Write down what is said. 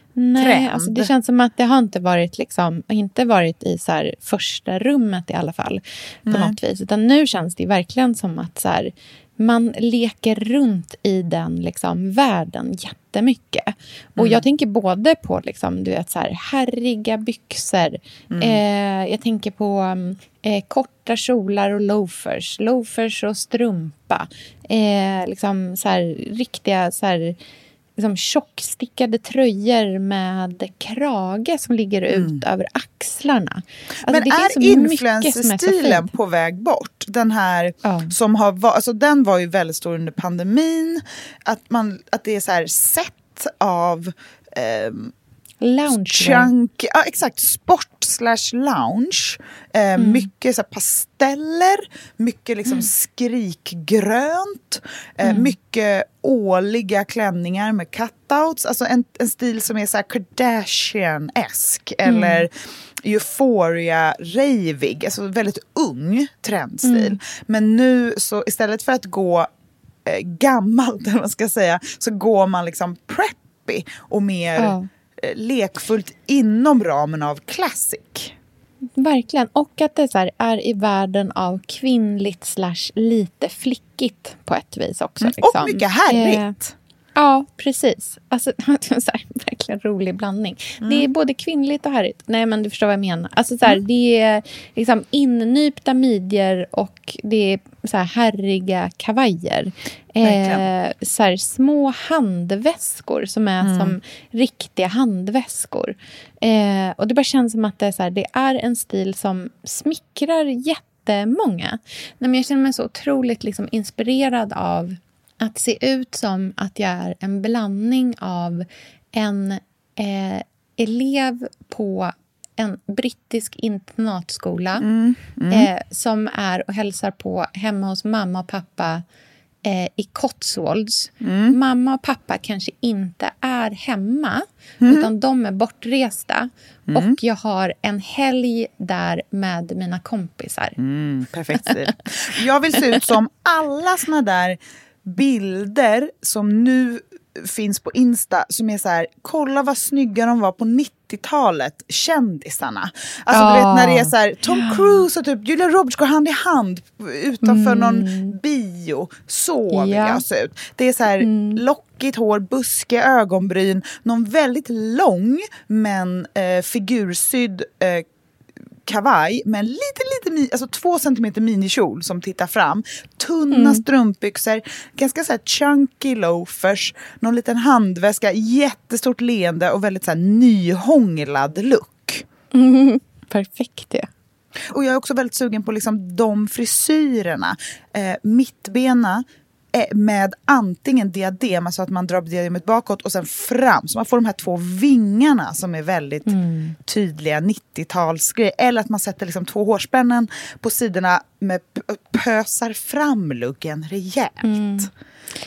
Nej, trend. Alltså det känns som att det har inte varit, liksom, inte varit i så här, första rummet i alla fall. på Nej. något vis. Utan nu känns det verkligen som att så här, man leker runt i den liksom, världen jättemycket. Mm. Och jag tänker både på liksom, du vet, så här, härriga byxor. Mm. Eh, jag tänker på eh, korta kjolar och loafers. Loafers och strumpa. Eh, liksom, så här, riktiga... Så här, liksom tjockstickade tröjor med krage som ligger ut mm. över axlarna. Alltså, Men är influencerstilen på väg bort? Den här ja. som har alltså den var ju väldigt stor under pandemin. Att, man, att det är så här sätt av eh, Lounge. Chunk, ja, exakt. Sport slash lounge. Eh, mm. Mycket så pasteller, mycket liksom, mm. skrikgrönt. Eh, mm. Mycket åliga klänningar med cutouts. Alltså en, en stil som är så Kardashian-esk. Mm. Eller euphoria-ravig. Alltså väldigt ung trendstil. Mm. Men nu så istället för att gå eh, gammalt, eller man ska säga, så går man liksom preppy och mer ja lekfullt inom ramen av classic. Verkligen. Och att det så är i världen av kvinnligt slash lite flickigt på ett vis också. Mm. Liksom. Och mycket härligt. Eh, Ja, precis. Alltså, så här, verkligen rolig blandning. Mm. Det är både kvinnligt och härligt. Nej, men du förstår vad jag menar. Alltså, så här, mm. Det är liksom innypta midjor och det är så här, härriga kavajer. Eh, så här, små handväskor som är mm. som riktiga handväskor. Eh, och Det bara känns som att det är, så här, det är en stil som smickrar jättemånga. Nej, men jag känner mig så otroligt liksom, inspirerad av att se ut som att jag är en blandning av en eh, elev på en brittisk internatskola mm, mm. Eh, som är och hälsar på hemma hos mamma och pappa eh, i Cotswolds. Mm. Mamma och pappa kanske inte är hemma, mm. utan de är bortresta. Mm. Och jag har en helg där med mina kompisar. Mm, perfekt stil. Jag vill se ut som alla såna där bilder som nu finns på Insta som är så här, kolla vad snygga de var på 90-talet, kändisarna. Alltså oh. du vet när det är så här, Tom Cruise och typ Julia Roberts går hand i hand utanför mm. någon bio. Så vill jag se ut. Det är så här mm. lockigt hår, buskiga ögonbryn, någon väldigt lång men eh, figursydd eh, kavaj med en lite, lite, alltså två centimeter minikjol som tittar fram. Tunna mm. strumpbyxor, ganska så här chunky loafers, någon liten handväska, jättestort leende och väldigt så här nyhånglad look. Mm. Perfekt det. Och jag är också väldigt sugen på liksom de frisyrerna. Eh, mittbena, med antingen diadem, alltså att man drar diademet bakåt och sen fram. Så man får de här två vingarna som är väldigt mm. tydliga 90-talsgrejer. Eller att man sätter liksom två hårspännen på sidorna med pösar fram luggen rejält. Mm.